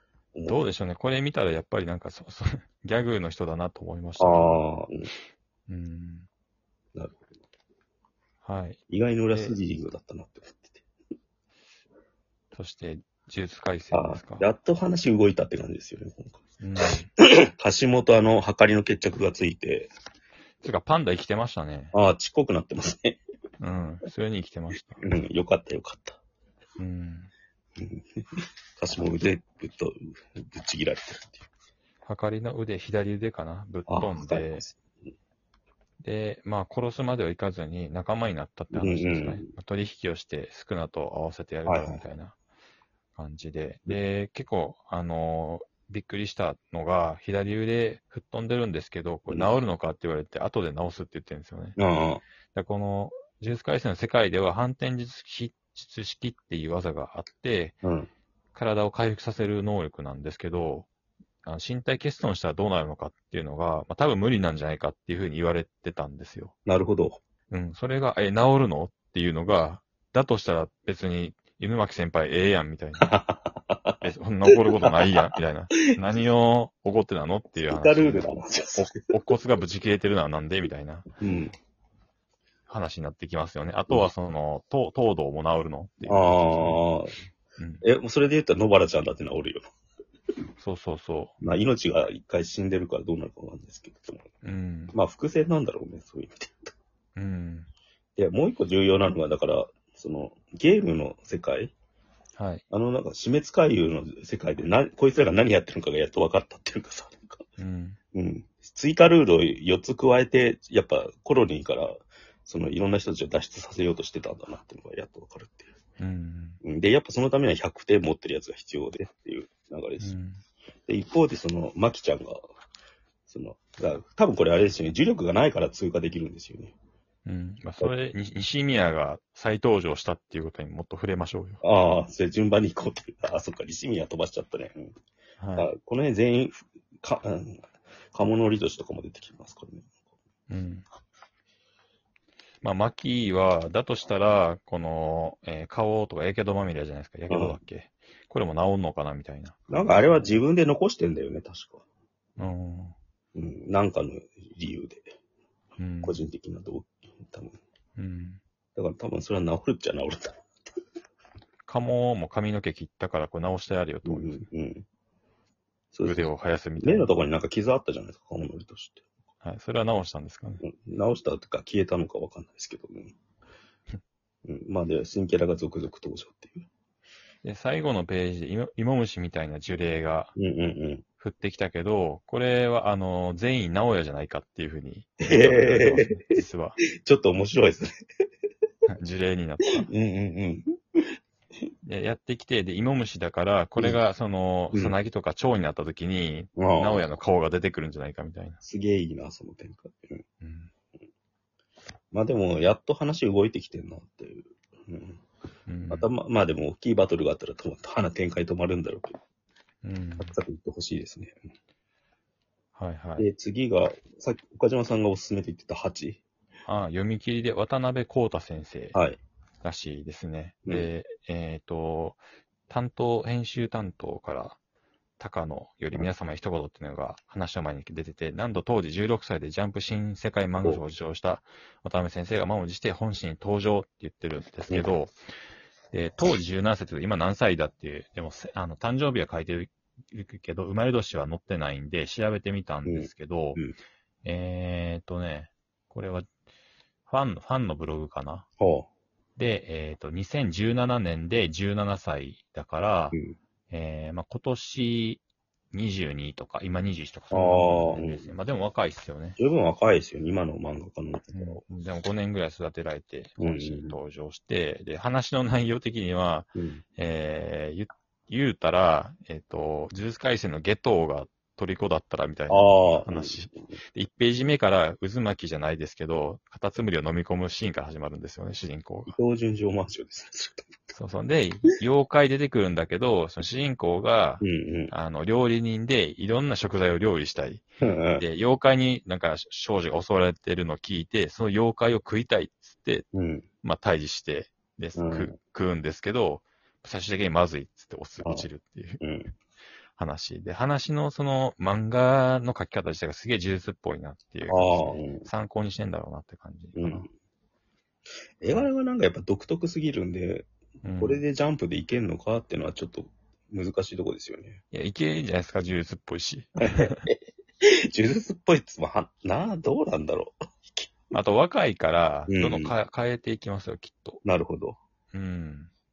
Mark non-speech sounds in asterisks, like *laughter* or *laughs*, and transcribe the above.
どうででしょうね。これ見たらやっぱりなんかそう *laughs* そう、ギャグの人だなと思いましすた。かああ、うんうん。なるほど。はい。意外に俺はスリリングだったなって思ってて。そして、呪術改正あですかあ、。やっと話動いたって感じですよね、今うん。回。橋本、あの、はかりの決着がついて、つうか、パンダ生きてましたね。ああ、ちっこくなってますね。 *laughs* うん。それに生きてました。うん、よかったよかった。うん。橋本でぶっと、ぶっちぎられてるっていう。はかりの腕、左腕かなぶっああ、飛んわかりでま、すで、まあ、殺すまではいかずに仲間になったって話ですね。うんうんまあ取引をして、スクナと合わせてやるかみたいな感じで。で、結構、あのーびっくりしたのが、左腕吹っ飛んでるんですけど、これ治るのかって言われて、後で治すって言ってるんですよね。ああ、でこの、ジュース回戦の世界では、反転術式術式っていう技があって、うん。体を回復させる能力なんですけど、あの身体欠損したらどうなるのかっていうのが、まあ、多分無理なんじゃないかっていうふうに言われてたんですよ。なるほど。うん、それが、え、治るのっていうのが、だとしたら別に、犬巻先輩ええやんみたいな。え、そんな怒ることないやんみたいな。何を怒ってなのっていうイ話。カルールだな。お骨がぶち切れてるのはなんでみたいなうん。話になってきますよね。あとはその、と東堂も治るのっていう。ああ、うん、え、もうそれで言ったら野原ちゃんだって治るよ。そうそうそまあ、命が一回死んでるからどうなるかわかんないですけど。う。うん。まあ、伏線なんだろうね、そういう意味で。うん。で、もう一個重要なのは、だから、その、ゲームの世界はい。あの、なんか、死滅回遊の世界で、な、こいつらが何やってるのかがやっと分かったっていうかさ、なんか、うん。うん。追加ルールを4つ加えて、やっぱ、コロニーから、その、いろんな人たちを脱出させようとしてたんだなっていうのがやっと分かるっていううん。うん。で、やっぱそのためには100点持ってるやつが必要でっていう流れでうす。ん。で、一方で、その、マキちゃんが、その、だ多分これあれですよね、呪力がないから通過できるんですよね。うん。まあ、それ、に西宮が再登場したっていうことにもっと触れましょうよ。ああ、それ順番に行こうって。あ、そっか、西宮飛ばしちゃったね。うんはあこの辺全員、か、うん、鴨のりとしとかも出てきますからね。い。うん。まあ、マキは、だとしたら、この、えー、顔とかやけどまみれじゃないですか。やけどだっけ。これも治んのかなみたいな。なんかあれは自分で残してんだよね、確か。うん。うん、なんかの理由で。うん。個人的な動機、多分。うん。だから多分それは治るっちゃ治るんだろカモも髪の毛切ったから、これ直してやるよう。と。ん、うん。そうです腕を生やすみた目いのな。ところになんか傷あったじゃないですか、鴨のりとしって。はい。それは直したんですかね。うん直したとか消えたのかわかんないですけど *laughs* ね。うん、まあで、新キャラが続々登場っていう。で、最後のページで、芋芋虫みたいな呪霊がうんうんうん。降ってきたけど、これは、あの、全員直哉じゃないかっていうふうに、 *laughs* え実は、ちょっと面白いですね。呪霊になった。うん *laughs* うんでやってきて、で、芋虫だから、これが、その、うんさなぎとか蝶になった時に、うん。まあ、直哉の顔が出てくるんじゃないかみたいな。すげえいいな、その展開。うん、うん。まあでも、やっと話動いてきてんなっていう。うん、うん。またま、まあでも、大きいバトルがあったら、とまた花展開止まるんだろうけど、うんサ。クサクいってほしいですね。はいはい。で、次が、さっき岡島さんがおすすめと言ってた8。あ、読み切りで渡辺幸太先生はい。らしいですね。うんで、えっ、と、担当、編集担当から、高野より皆様へ一言っていうのが話の前に出てて、なんと当時16歳でジャンプ新世界漫画賞を受賞した渡辺先生が満を持して本誌に登場って言ってるんですけど、で当時17歳で今何歳だっていう、でもせあの誕生日は書いてるけど、生まれ年は載ってないんで調べてみたんですけど、うんうんえっ、とね、これはファン、ファンのブログかなはで、えっ、と、2017年で17歳だから、うんえーまあ、今年22とか、今21とか、そんな感じですね。まあでも若いっすよね。十分若いですよね、今の漫画家のところ。でも5年ぐらい育てられて、うん今週登場して、で、話の内容的には、うん。えー、言言うたら、えっ、と、呪術廻戦の下等が虜だったらみたいなああ。話。で1ページ目から渦巻きじゃないですけど、カタツムリを飲み込むシーンから始まるんですよね、主人公が伊。藤純情マンションです。そうそう。で、妖怪出てくるんだけど、その主人公がう、んあの、料理人でいろんな食材を料理したい。うん。で、妖怪になんか少女が襲われてるのを聞いて、その妖怪を食いたいっつって、うん。まあ、退治して、うで、ん食食うんですけど、最終的にまずいっつって落ち落ちるっていううん。話。で、話のその漫画の書き方自体がすげえ呪術っぽいなっていうああ、感うじでん。参考にしてんだろうなって感じかうな。ん。絵柄がなんかやっぱ独特すぎるんで、うんこれでジャンプでいけんのかってのはちょっと難しいとこですよね。いや、いけるんじゃないですか、呪術っぽいし。呪術っぽいっつもは、なあ、どうなんだろあと若いから、うんどんどんか変えていきますよ、きっと。う。なるほど。うん。